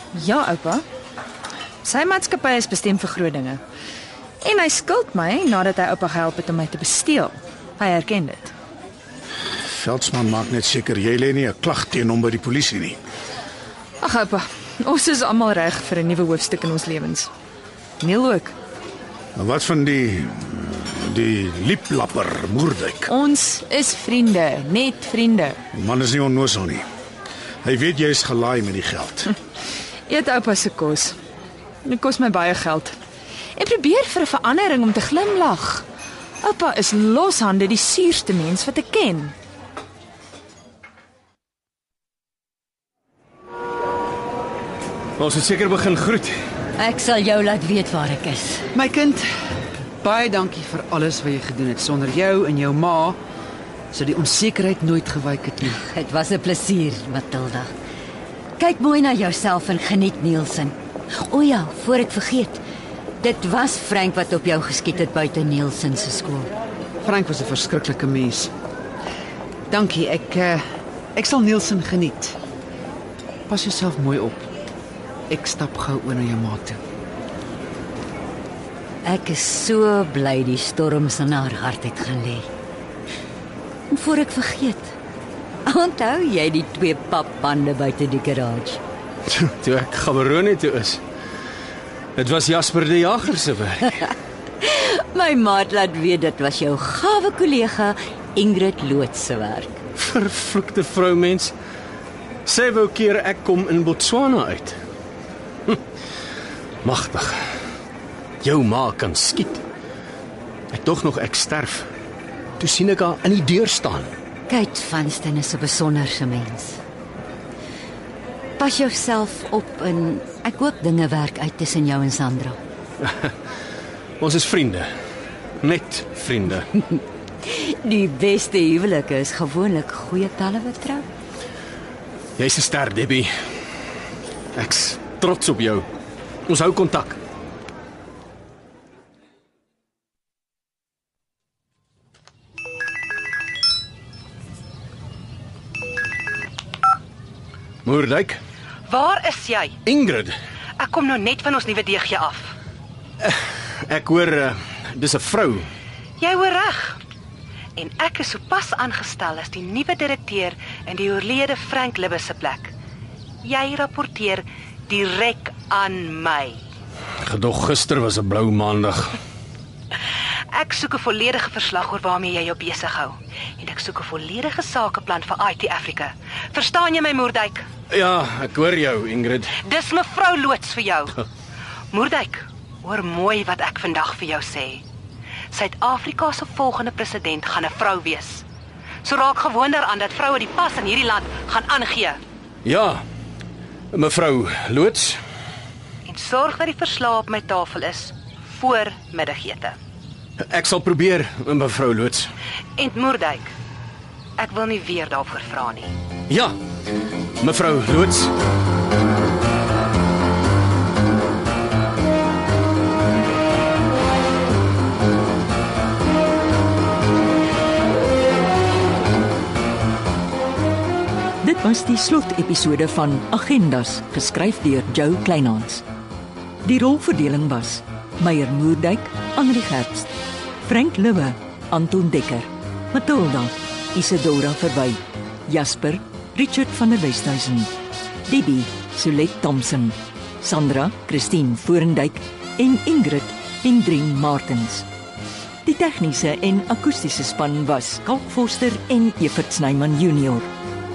Ja, oupa. Sy maatskappy is bestem vir groot dinge. En hy skuld my nadat hy oupa gehelp het om my te besteel. Hy erken dit. Veldsmann maak net seker jy lê nie 'n klag teen hom by die polisie nie. Ag oupa, ons is almal reg vir 'n nuwe hoofstuk in ons lewens. Neil ook. Maar wat van die die lieplapper Moerdijk? Ons is vriende, net vriende. Die man is nie onnosel nie. Hy weet jy is gelaai met die geld. Eet oupa se kos. Dit kos my baie geld. Ek probeer vir 'n verandering om te glimlag. Oupa is loshande die suurste mens wat ek ken. Ons het seker begin groet. Ek sal jou laat weet waar ek is. My kind, baie dankie vir alles wat jy gedoen het. Sonder jou en jou ma sou die onsekerheid nooit gewyk het nie. Dit was 'n plesier, Matilda. Kyk mooi na jouself en geniet Nielsen. O ja, voor ek vergeet. Dit was Frank wat op jou geskiet het buite Nielsen se skool. Frank was 'n verskriklike mens. Dankie. Ek eh, ek sal Nielsen geniet. Pas jouself mooi op. Ek stap gou oor na jou ma toe. Ek is so bly die storms in haar hart het gaan lê. En voor ek vergeet, onthou jy die twee papbande buite die garage? Toe, toe ek Gaborone toe is. Dit was Jasper die Jager se werk. My maat laat weet dit was jou gawe kollega Ingrid Loots se werk. Vervloekte vroumens. Sy wou keer ek kom in Botswana uit. Hm, Magtig. Jou ma kan skiet. Ek dog nog ek sterf. Toe sien ek haar in die deur staan. Kate Vanston is 'n besonderse mens. Pas jouself op en ek hoop dinge werk uit tussen jou en Sandra. Ons is vriende. Net vriende. Die beste huwelike is gewoonlik goeie talle wat trou. Jy's 'n ster, Debbie. Ek's trots op jou. Ons hou kontak. Moerdijk, Waar is jy? Ingrid. Ek kom nou net van ons nuwe DG af. Ek hoor uh, dis 'n vrou. Jy hoor reg. En ek is sopas aangestel as die nuwe direkteur in die oorlede Frank Libbe se plek. Jy rapporteer direk aan my. Gedog gister was 'n blou maandag. Ek soek 'n volledige verslag oor waarmee jy jou besig hou en ek soek 'n volledige sakeplan vir IT Africa. Verstaan jy my Moerdijk? Ja, ek hoor jou, Ingrid. Dis mevrou loods vir jou. Moerdijk, hoor mooi wat ek vandag vir jou sê. Suid-Afrika se volgende president gaan 'n vrou wees. So raak gewoond daaraan dat vroue die pas in hierdie land gaan aangee Ja. Mevrou Loots, en sorg dat die verslae op my tafel is voor middagete. ek sal probeer, mevrou Loots. En Moerdijk, ek wil nie weer daarvoor vra nie. Ja. Mevrou Loots. was die slotepisode van Agendas, geskryf deur Jo Kleinhans. Die rolverdeling was: Meyer Moerdijk, Anri Gerst, Frank Libbe, Anton Dekker, Matilda, Isidora Verwy, Jasper, Richard van der Westhuizen, Debbie, Solet Thompson, Sandra, Christine Forendyk en Ingrid Hendrin Martens. Die tegniese en akoestiese span was Kalk Forster en Evert Snyman Junior.